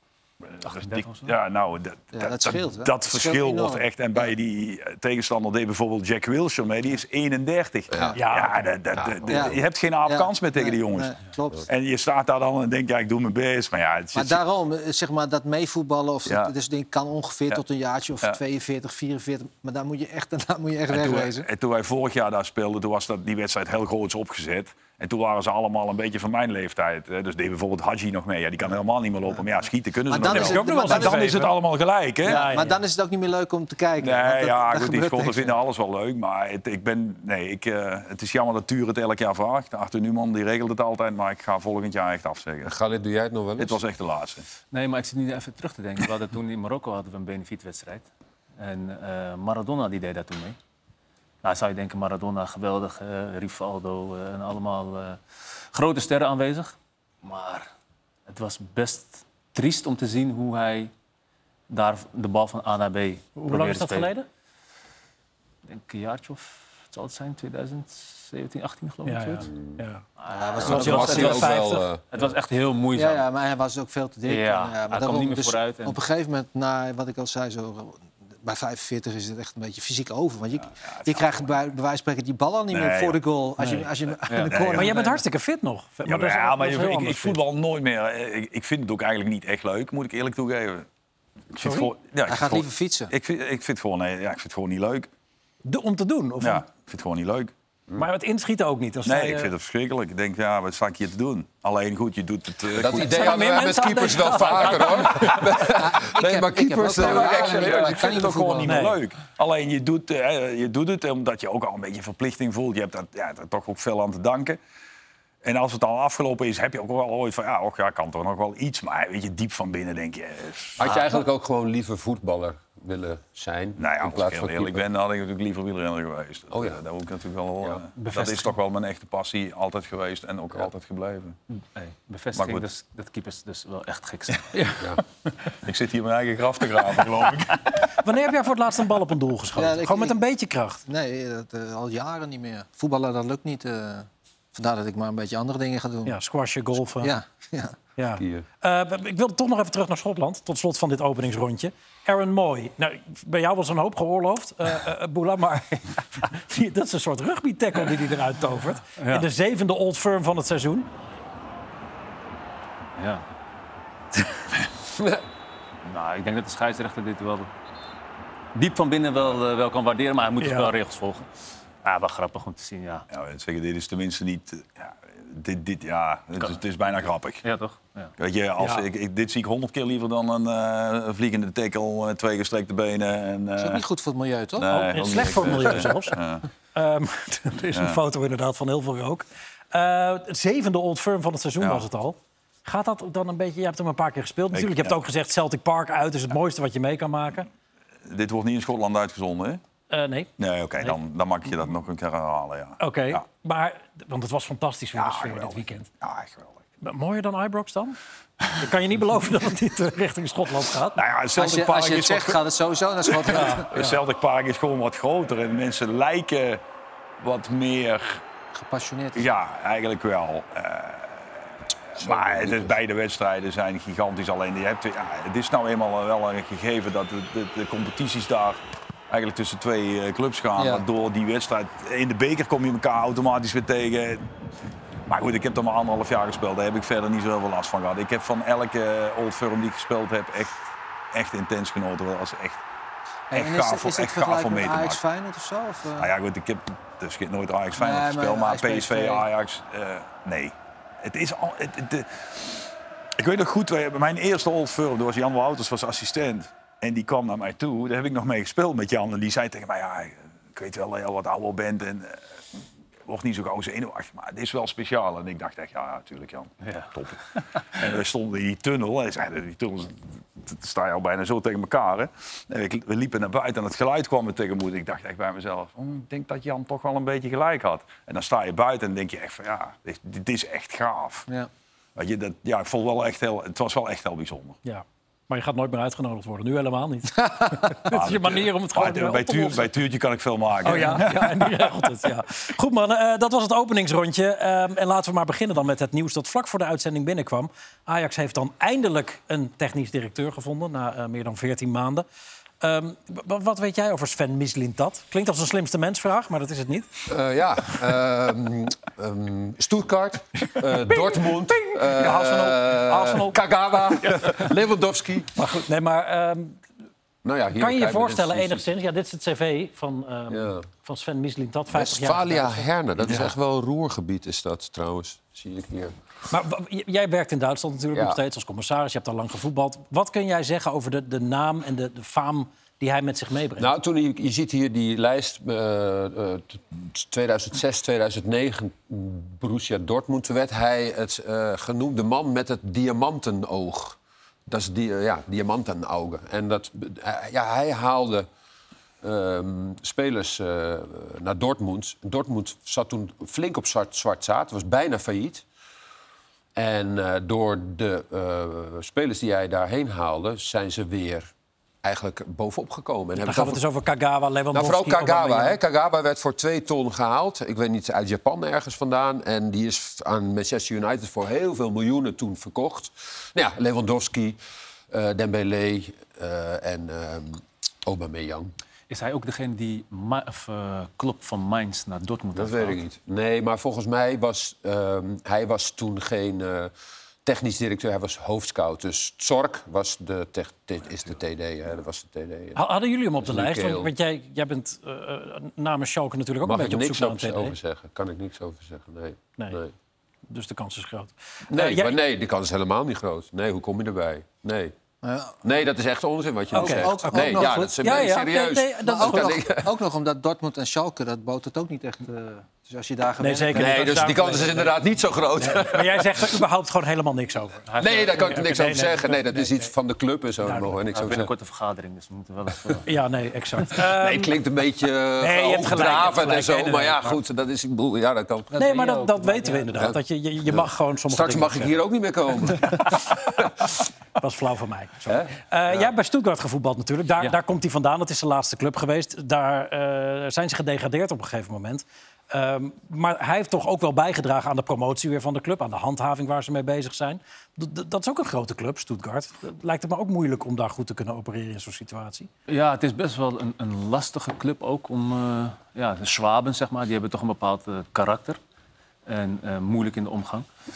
eh, dik- ja, nou, dat, dat scheelt, hè? dat, Dat scheelt verschil wordt enorm. echt... En bij die eh, tegenstander deed bijvoorbeeld Jack Wilson mee. Die is 31. Ja, dat, dat, dat- Ja. je hebt geen aap Ja. kans meer tegen die Nee, jongens. nee, klopt. En je staat daar dan en denkt, ja, ik doe mijn best. Maar ja, het Maar zit- daarom, eh, zeg maar, dat meevoetballen of Ja. dat, dus ding kan ongeveer tot een jaartje of Ja. 42, 44. Maar daar moet je echt, daar moet je echt En toen, eh, wij, wegwezen. en toen wij vorig jaar daar speelden, toen was dat, die wedstrijd heel groots opgezet. En toen waren ze allemaal een beetje van mijn leeftijd. hè. Dus deed bijvoorbeeld Haji nog mee. Ja, die kan helemaal niet meer lopen. Maar ja, schieten kunnen ze Maar nog dan wel. is het- maar Maar dan dan is is het allemaal gelijk, hè? Ja, Maar dan is het ook niet meer leuk om te kijken. want Nee, dat- ja, daar goed, die gebeurt schotten niks. vinden alles wel leuk. Maar het, ik ben, nee, ik, eh, het is jammer dat Tuur het elk jaar vraagt. Arthur Newman die regelt het altijd, maar ik ga volgend jaar echt afzeggen. Galit, doe jij het nog wel eens? Dit was echt de laatste. Nee, maar ik zit nu even terug te denken. We hadden toen in Marokko hadden we een benefietwedstrijd. En eh, Maradona die deed daar toen mee. Nou, zou je denken, Maradona, geweldig, eh, Rivaldo eh, en allemaal eh, grote sterren aanwezig. Maar het was best triest om te zien hoe hij daar de bal van A naar B Hoe lang is dat geleden? Ik denk een jaartje of, het zal het zijn, 2017, 18 geloof ik. Ja, ja. zoiets. ja. Ja, was was ook- hij was hij ook 50. wel... eh, Het was echt heel moeizaam. ja, ja, maar hij was ook veel te dik. Ja, En, eh, hij kwam daarom, dus niet meer vooruit en- Op een gegeven moment, na wat ik al zei, zo, bij 45 is het echt een beetje fysiek over. Want je, je krijgt bij, bij wijze van spreken die bal al niet meer Nee, voor de joh. goal. Als je, als je hem aan de corner... Maar jij bent hartstikke fit nog. Ja, dat maar, is- ja, dat maar is je- heel ik, ik anders fit. voetbal nooit meer. eh, Ik, ik vind het ook eigenlijk niet echt leuk, moet ik eerlijk toegeven. Ik vind het gewoon, ja, ik Hij vind het gaat gewoon- liever fietsen. Ik vind, ik vind het gewoon, nee, ja, ik vind het gewoon niet leuk. De- Om te doen? Of Ja, ik vind het gewoon niet leuk. Maar het inschieten ook niet. Als Nee, hij, ik eh, vind het verschrikkelijk. Ik denk, ja, wat sta ik hier te doen? Alleen goed, je doet het eh, Dat goed. idee maar hadden meer wij met mensen aan keepers deze wel vaker, hoor. Nee, heb- maar ik heb keepers... ook wel- eh, Ja, Nee, maar echt ja, serieus, kan ik vind niet het ook gewoon niet voetballen. meer leuk. Alleen je doet, eh, je doet het omdat je ook al een beetje verplichting voelt. Je hebt dat, ja, daar toch ook veel aan te danken. En als het al afgelopen is, heb je ook wel ooit van... ja, och, ja kan toch nog wel iets. Maar weet je, diep van binnen denk je... eh, Had je eigenlijk ook gewoon liever voetballer willen zijn? Nou ja, in als ik plaats heel van eerlijk keeper? ben, dan had ik natuurlijk liever wielrenner geweest. Dat, Oh ja. eh, dat, moet ik natuurlijk wel, eh, dat is bevestiging. toch wel mijn echte passie altijd geweest en ook altijd gebleven. Nee, Maar bevestiging goed. dus, dat keepers dus wel echt gek zijn. Ik zit hier mijn eigen graf te graven, geloof ik. Wanneer heb jij voor het laatst een bal op een doel geschoten? Ja, ik- Gewoon met ik- een beetje kracht. Nee, dat, eh, al jaren niet meer. Voetballen, dat lukt niet. eh. vandaar dat ik maar een beetje andere dingen ga doen. Ja, squashen, golfen. ja. ja. Ja. Hier. Eh, we- ik wil toch nog even terug naar Schotland, tot slot van dit openingsrondje. Aaron Moy, nou, bij jou was een hoop geoorloofd, eh eh, Boela, maar die- dat is een soort rugby-tackle die hij eruit tovert. In de zevende Old Firm van het seizoen. Ja. nou, ik denk dat de scheidsrechter dit wel diep van binnen wel, eh, wel kan waarderen, maar hij moet de Ja. spelregels volgen. Ja, wel grappig om te zien, ja. Ja, maar zeker, dit is tenminste niet... eh, Ja, dit, dit, ja, het, is, het is bijna grappig. Ja, toch? Ja. Weet je, als Ja. ik, ik- dit zie ik honderd keer liever dan een eh, vliegende tackle, eh, twee gestrekte benen. En, Dat is eh, ook niet goed voor het milieu, toch? nee, Oh, ook slecht niet. voor het milieu Eh, zelfs. ja. Ehm, er is een foto inderdaad van heel veel rook. Eh, het zevende Old Firm van het seizoen Ja. was het al. Gaat dat dan een beetje... Je hebt hem een paar keer gespeeld natuurlijk. je hebt ja. ook gezegd Celtic Park uit is het mooiste wat je mee kan maken. Dit wordt niet in Schotland uitgezonden, hè? Eh, nee, Nee, oké, dan, dan mag je dat nog een keer herhalen, ja. oké. Ja. Maar, want het was fantastisch weer de sfeer dit geweldig. weekend. Ja, geweldig. Maar Mooier dan Ibrox dan? Ik kan je niet beloven dat het niet eh, richting Schotland gaat. Nou ja, Celtic Als je, Park als je het is wat zegt, gaat het sowieso naar Schotland. Het Celtic Park is gewoon wat groter en mensen lijken wat meer. Gepassioneerd. Ja, eigenlijk wel. Eh, maar het is, beide wedstrijden zijn gigantisch. Alleen je hebt, ja, het is nou eenmaal wel een gegeven dat de, de, de competities daar eigenlijk tussen twee eh, clubs gaan. Ja. Waardoor die wedstrijd in de beker kom je elkaar automatisch weer tegen. Maar goed, ik heb er maar anderhalf jaar gespeeld. Daar heb ik verder niet zo heel veel last van gehad. Ik heb van elke eh, Old Firm die ik gespeeld heb echt, echt intens genoten. Dat was echt Hey, echt en is gaaf dit, om- is dit echt gaaf om vergelijkbaar mee met te Ajax maken. Feyenoord of zo? Of, eh? Nou ja, goed, ik heb dus ik heb nooit Ajax Feyenoord Nee, maar gespeeld, maar Ajax, PSV, PSV. Ajax, eh, nee. Het is al... eh, Het, het- de- ik weet nog goed, wij- bij mijn eerste Old Firm, daar was Jan Wouters was assistent. En die kwam naar mij toe. Daar heb ik nog mee gespeeld met Jan. En die zei tegen mij, ja, ik weet wel dat je al wat ouder bent en eh, word niet zo gauw zenuwachtig. Maar dit is wel speciaal. En ik dacht echt, ja, natuurlijk Jan. Ja. Top. en we stonden in die tunnel. En zeiden, die tunnels t- t- sta je al bijna zo tegen elkaar. Hè? En ik- we liepen naar buiten en het geluid kwam me tegemoet. Ik dacht echt bij mezelf, "Hm, ik denk dat Jan toch wel een beetje gelijk had. En dan sta je buiten en denk je echt van, ja, dit, dit is echt gaaf. Ja. Weet je, dat, ja, ik vond wel echt heel, het was wel echt heel bijzonder. Ja. Maar je gaat nooit meer uitgenodigd worden. Nu helemaal niet. Dit is je manier om het Maar gewoon eh, bij, op te tuur, lossen. bij Tuurtje kan ik veel maken. Oh ja, ja en die regelt het. Ja. Goed man, eh, dat was het openingsrondje. Ehm, en laten we maar beginnen dan met het nieuws dat vlak voor de uitzending binnenkwam. Ajax heeft dan eindelijk een technisch directeur gevonden na eh, meer dan 14 maanden. Ehm, w- w- wat weet jij over Sven Mislintat? Klinkt als een slimste mensvraag, maar dat is het niet. Eh, ja, ehm, ehm, Stuttgart, eh, Dortmund, eh, Ja, Arsenal, Arsenal. Kagawa, Lewandowski. Maar goed, nee, maar ehm, Nou kan ja, hier je je bekijken we voorstellen dit. enigszins... Ja, dit is het cv van, ehm, Ja. van Sven Mislintat, 50 jaar. Westfalia Herne, dat is echt wel roergebied is dat trouwens, zie ik hier. Maar w- j- jij werkt in Duitsland natuurlijk Ja. nog steeds als commissaris. Je hebt al lang gevoetbald. Wat kun jij zeggen over de, de naam en de, de faam die hij met zich meebrengt? Nou, toen je, je ziet hier die lijst eh, eh, t- 2006, 2009, Borussia Dortmund. Toen werd hij het eh, genoemde man met het diamantenoog. Dat is die, eh, ja, diamantenaugen. En dat, eh, ja, hij haalde ehm, spelers eh, naar Dortmund. Dortmund zat toen flink op zwart, zwart zaad, was bijna failliet. En eh, door de eh, spelers die hij daarheen haalde, zijn ze weer eigenlijk bovenop gekomen. En Dan hebben gaan we het dus over Kagawa, nou, Lewandowski... vooral Kagawa. Aubameyang. Hè? Kagawa werd voor twee ton gehaald. Ik weet niet, uit Japan ergens vandaan. En die is aan Manchester United voor heel veel miljoenen toen verkocht. Nou ja, Lewandowski, eh, Dembele eh, en ehm Aubameyang. Is hij ook degene die Ma- of, eh, Klopp van Mainz naar Dortmund Dat heeft weet ik gehaald? niet. Nee, maar volgens mij was ehm, hij was toen geen eh, technisch directeur. Hij was hoofdscout. Dus Zork was de tech- dit is de TD. Hè? Dat was de TD. ja. Ha- Hadden jullie hem op de is lijst? Want, Mikkel. want jij, jij bent eh, eh, namens Schalke natuurlijk ook Mag een ik beetje op niks zoek naar een over TD. zeggen? Kan ik niks over zeggen? Nee. Nee. Dus de kans is groot. Nee, Eh, jij- maar nee, de kans is helemaal niet groot. Nee, hoe kom je erbij? Nee. Ja. Nee, dat is echt onzin wat je nu Oké, zegt. ook- ook nee, nog ja, goed. dat is Ja, nee, ja, serieus. nee, nee, dat Ook is goed. Ook dat nog, ik- ook nog omdat Dortmund en Schalke, dat boot het ook niet echt. eh, dus als je daar Nee, gewend zeker. nee, dus die kans is inderdaad niet zo groot. Maar jij zegt er überhaupt gewoon helemaal niks over. Hij heeft, Nee, eh, daar kan ik Oké, niks nee, over nee, zeggen. Nee, dat is iets van de club en zo. Daar Duidelijk. mogen we niks hij heeft over zeggen. binnenkort een vergadering, dus we moeten wel eens... eh, Ja, nee, exact. Eh, Nee, het klinkt een beetje je hebt eh, gelijk, je hebt hoogdravend gelijk. en Nee, zo. nee, Maar nee, ja, maar- goed, dat is... ik bedoel, Ja, dat kan. nee, ben maar je dat, ook, dat weten we inderdaad. Dat je, je, je mag gewoon sommige Straks dingen mag ik hier ook niet meer komen. Dat was flauw van mij. Sorry. Hè? Eh, Jij hebt bij Stuttgart gevoetbald natuurlijk. Daar, Ja. daar komt hij vandaan. Dat is zijn laatste club geweest. Daar eh, zijn ze gedegradeerd op een gegeven moment. Ehm, maar hij heeft toch ook wel bijgedragen aan de promotie weer van de club. Aan de handhaving waar ze mee bezig zijn. D- d- dat is ook een grote club, Stuttgart. Het Lijkt het me ook moeilijk om daar goed te kunnen opereren in zo'n situatie. Ja, het is best wel een, een lastige club ook om... eh, ja, de Schwaben, zeg maar, die hebben toch een bepaald eh, karakter. En eh, moeilijk in de omgang.